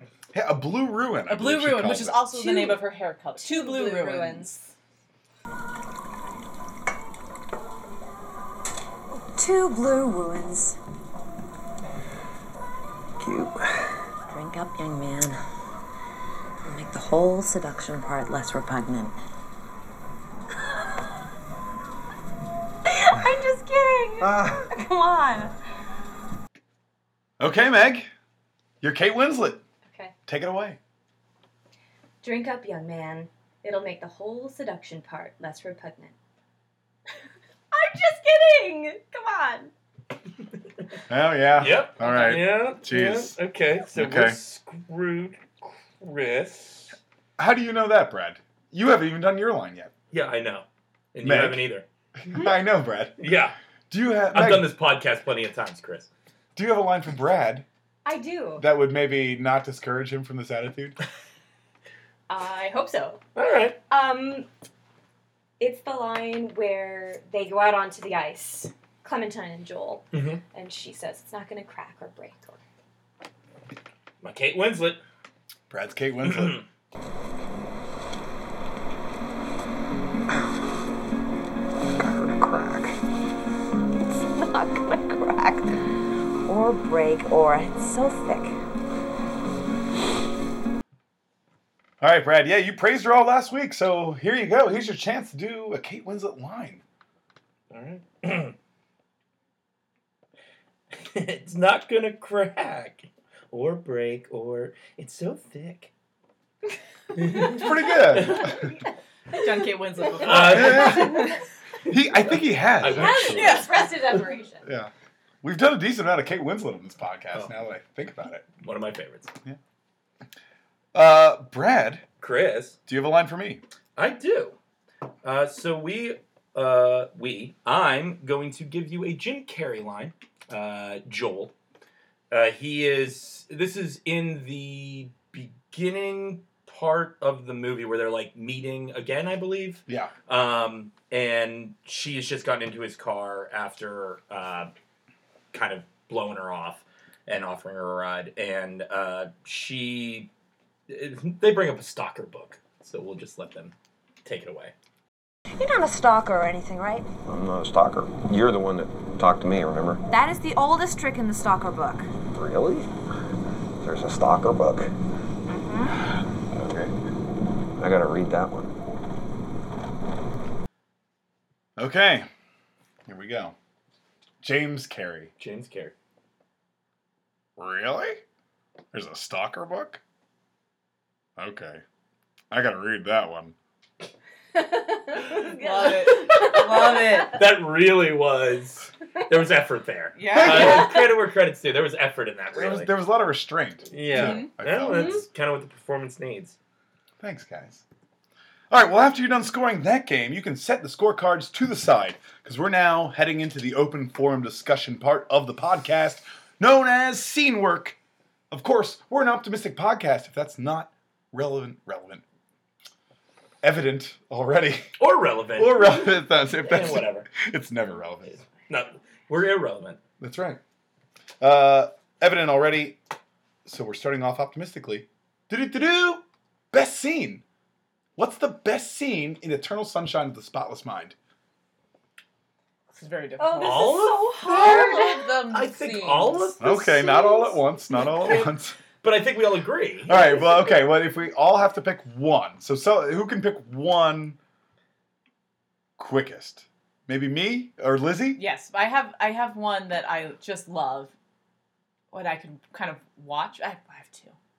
yeah, a blue ruin. I A blue believe she ruin, calls which is it. also the Two- name of her hair color. Two blue, blue ruins. ruins. Two blue wounds. Cute. Drink up, young man. It'll make the whole seduction part less repugnant. I'm just kidding. Ah. Come on. Okay, Meg, you're Kate Winslet. Okay. Take it away. Drink up, young man. It'll make the whole seduction part less repugnant. I'm just kidding. Come on. Oh yeah. Yep. All right. Yeah. Jeez. yeah. Okay. So Okay. we're screwed, Chris. How do you know that, Brad? You haven't even done your line yet. Yeah, I know. And Meg. you haven't either. I know, Brad. Yeah. Do you have? I've Meg, done this podcast plenty of times, Chris. Do you have a line for Brad I do. that would maybe not discourage him from this attitude? I hope so. All right. Um, it's the line where they go out onto the ice, Clementine and Joel, Mm-hmm. Mhm. and she says it's not going to crack or break. Or My Kate Winslet. Brad's Kate Winslet. I heard a crack. It's not gonna crack or break or it's so thick. all right, Brad. Yeah, you praised her all last week, so here you go. Here's your chance to do a Kate Winslet line. All right. it's not gonna crack or break or it's so thick. It's pretty good. John Kate Winslet. before. Uh, Yeah. He, I think he has. I wish. actually. Yeah. expressive admiration. Yeah. We've done a decent amount of Kate Winslet on this podcast Oh. now that I think about it. One of my favorites. Uh, Brad, Chris, do you have a line for me? I do. Uh, so we uh, we, I'm going to give you a Jim Carrey line, uh, Joel. Uh, he is, this is in the beginning part of the movie where they're like meeting again, I believe. Yeah. Um, and she has just gotten into his car after uh, kind of blowing her off and offering her a ride. And uh, she, they bring up a stalker book. So we'll just let them take it away. You're not a stalker or anything, right? I'm not a stalker. You're the one that talked to me, remember? That is the oldest trick in the stalker book. Really? There's a stalker book. Okay. I gotta read that one. Okay. Here we go. James Carey. James Carey. Really? There's a stalker book? Okay. I gotta read that one. Love it. Love it. That really was. There was effort there. Yeah. Uh, credit where credit's due. There was effort in that, There, was, really. there was a lot of restraint. yeah. Mhm. Mm-hmm. I Yeah, felt. that's kind of what the performance needs. Thanks, guys. All right, well, after you're done scoring that game, you can set the scorecards to the side because we're now heading into the open forum discussion part of the podcast known as Scene Work. Of course, we're an optimistic podcast if that's not relevant, relevant, evident already, Or relevant. or relevant if that's, if Eh, that's whatever. It's never relevant. No, we're irrelevant. That's right. Uh, evident already. So we're starting off optimistically. Do do do do. Best scene. What's the best scene in Eternal Sunshine of the Spotless Mind? This is very difficult. Oh, this All is so hard. All of them I think scenes. all of the Okay, not all at scenes- once. Not all at once. But I think we all agree. All right. Well, okay. Well, if we all have to pick one, so so who can pick one quickest? Maybe me or Lizzie. Yes, I have. I have one that I just love. What I can kind of watch. I, I have two.